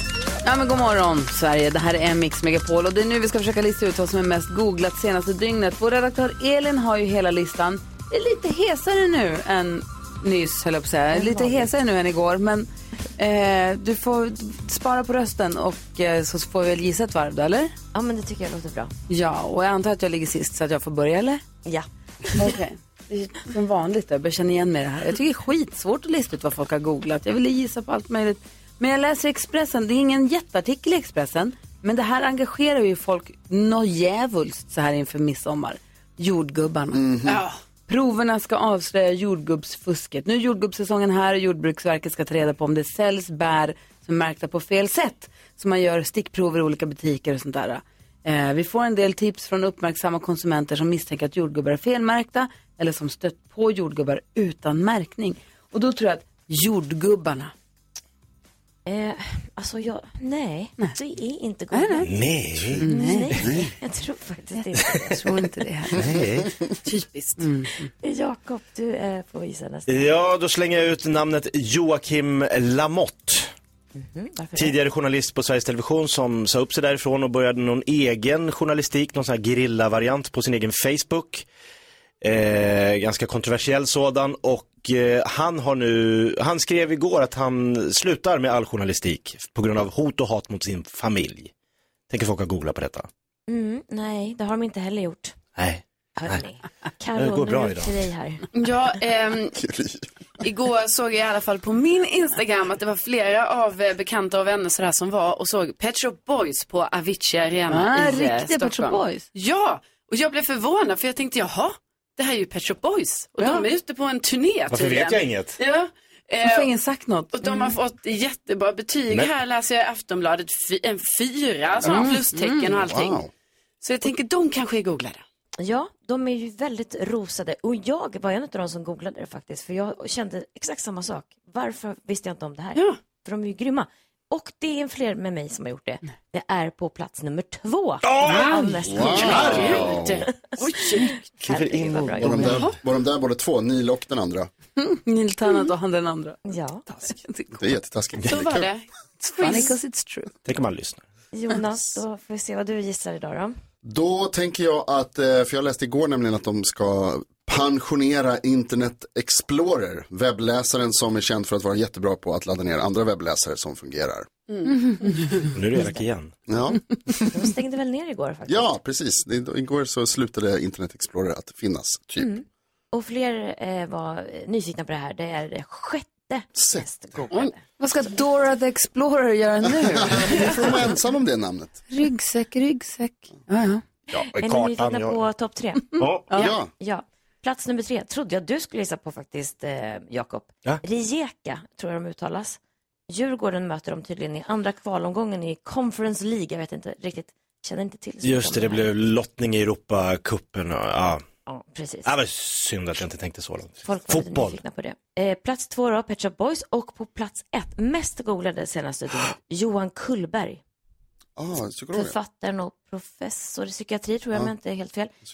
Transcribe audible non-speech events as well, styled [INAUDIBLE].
Ja men god morgon Sverige, det här är Mix Megapol och det är nu vi ska försöka lista ut vad som är mest googlat senaste dygnet. Vår redaktör Elin har ju hela listan. Det är lite hesare nu än nyss höll jag på att säga. Lite hesare nu än igår men eh, du får spara på rösten och eh, så får vi väl gissa ett varv då eller? Ja, men det tycker jag låter bra. Ja, och jag antar att jag ligger sist så att jag får börja eller? Ja. Okej. Det är som vanligt, jag börjar känna igen mig i det här. Jag tycker det är skitsvårt att lista ut vad folk har googlat. Jag ville gissa på allt möjligt. Men jag läser Expressen, det är ingen jätteartikel i Expressen. Men det här engagerar ju folk något djävulskt så här inför midsommar. Jordgubbarna. Ja. Proverna ska avslöja jordgubbsfusket. Nu är jordgubbssäsongen här och Jordbruksverket ska ta reda på om det säljs bär som är märkta på fel sätt. Så man gör stickprover i olika butiker och sånt där. Eh, vi får en del tips från uppmärksamma konsumenter som misstänker att jordgubbar är felmärkta eller som stött på jordgubbar utan märkning. Och då tror jag att jordgubbarna, Eh, alltså, jag, nej, det är inte gott. Nej. Nej, jag tror faktiskt inte det. jag tror inte det här. Nej. Typiskt. Jakob, du eh, får gissa nästa. Ja, då slänger jag ut namnet Joakim Lamotte. Varför det? Tidigare journalist på Sveriges Television som sa upp sig därifrån och började någon egen journalistik, någon sån här gerilla-variant på sin egen Facebook. Eh, ganska kontroversiell sådan och eh, han har nu, han skrev igår att han slutar med all journalistik på grund av hot och hat mot sin familj. Tänker folk att googla på detta? Mm, nej, det har de inte heller gjort. Nej. Hörni, Det Carro, går nu bra det idag. till dig här. Ja, ehm, [LAUGHS] igår såg jag i alla fall på min Instagram att det var flera av eh, bekanta och vänner sådär som var och såg Pet Shop Boys på Avicii Arena Ah, i eh, riktiga Stockholm. Pet Shop Boys. Ja, och jag blev förvånad för jag tänkte jaha, det här är ju Pet Shop Boys och de är ute på en turné Varför tydligen. vet jag inget? Ja. eh, Varför har ingen sagt något? och de har fått jättebra betyg. Men- Här läser jag i Aftonbladet en fyra sådana Mm, plustecken och allting. Wow. Så jag tänker de kanske är googlade. Ja, de är ju väldigt rosade och jag var en av de som googlade det faktiskt för jag kände exakt samma sak. Varför visste jag inte om det här? Ja. För de är ju grymma. Och det är fler med mig som har gjort det. Det är på plats nummer två. Av mest Wow. Gud. Oj, Var de, där, var de där båda två, Neil och den andra? [LAUGHS] Neil Tennant och han den andra. Ja, Det är jättetaskigt. så var det. Funny 'cause it's true. Tänk om man lyssnar. Jonas, då får vi se vad du gissar idag då. Då tänker jag att, eh, för jag läste igår nämligen att de ska pensionera Internet Explorer, webbläsaren som är känd för att vara jättebra på att ladda ner andra webbläsare som fungerar. Nu är det elak igen. Ja, De stängde väl ner igår faktiskt. ja precis. Det, igår så slutade Internet Explorer att finnas, typ. Och fler eh, var eh, nyfikna på det här. Det är det sjätte googlade. Vad ska Dora the Explorer göra nu? Varför är de ensam om det namnet? ryggsäck, ryggsäck. Ja, ja. Ja, Är ni nyfikna på topp tre? Ja. Ja, Ja. Plats nummer tre trodde jag du skulle gissa på faktiskt, eh, Jakob. Ja. Rijeka, tror jag de uttalas. Djurgården möter dem tydligen i andra kvalomgången i Conference League. Jag vet inte riktigt, känner inte till. Just det, det blev lottning i Europacupen ja. Ja, precis. Det var synd att jag inte tänkte så långt. Folk var Fotboll. på det. Eh, plats två då, Pet Shop Boys. Och på plats ett, mest googlade senaste dygnet, Johan Kullberg. Ah, psykolog. Författaren och professor i psykiatri tror jag, men inte är helt fel.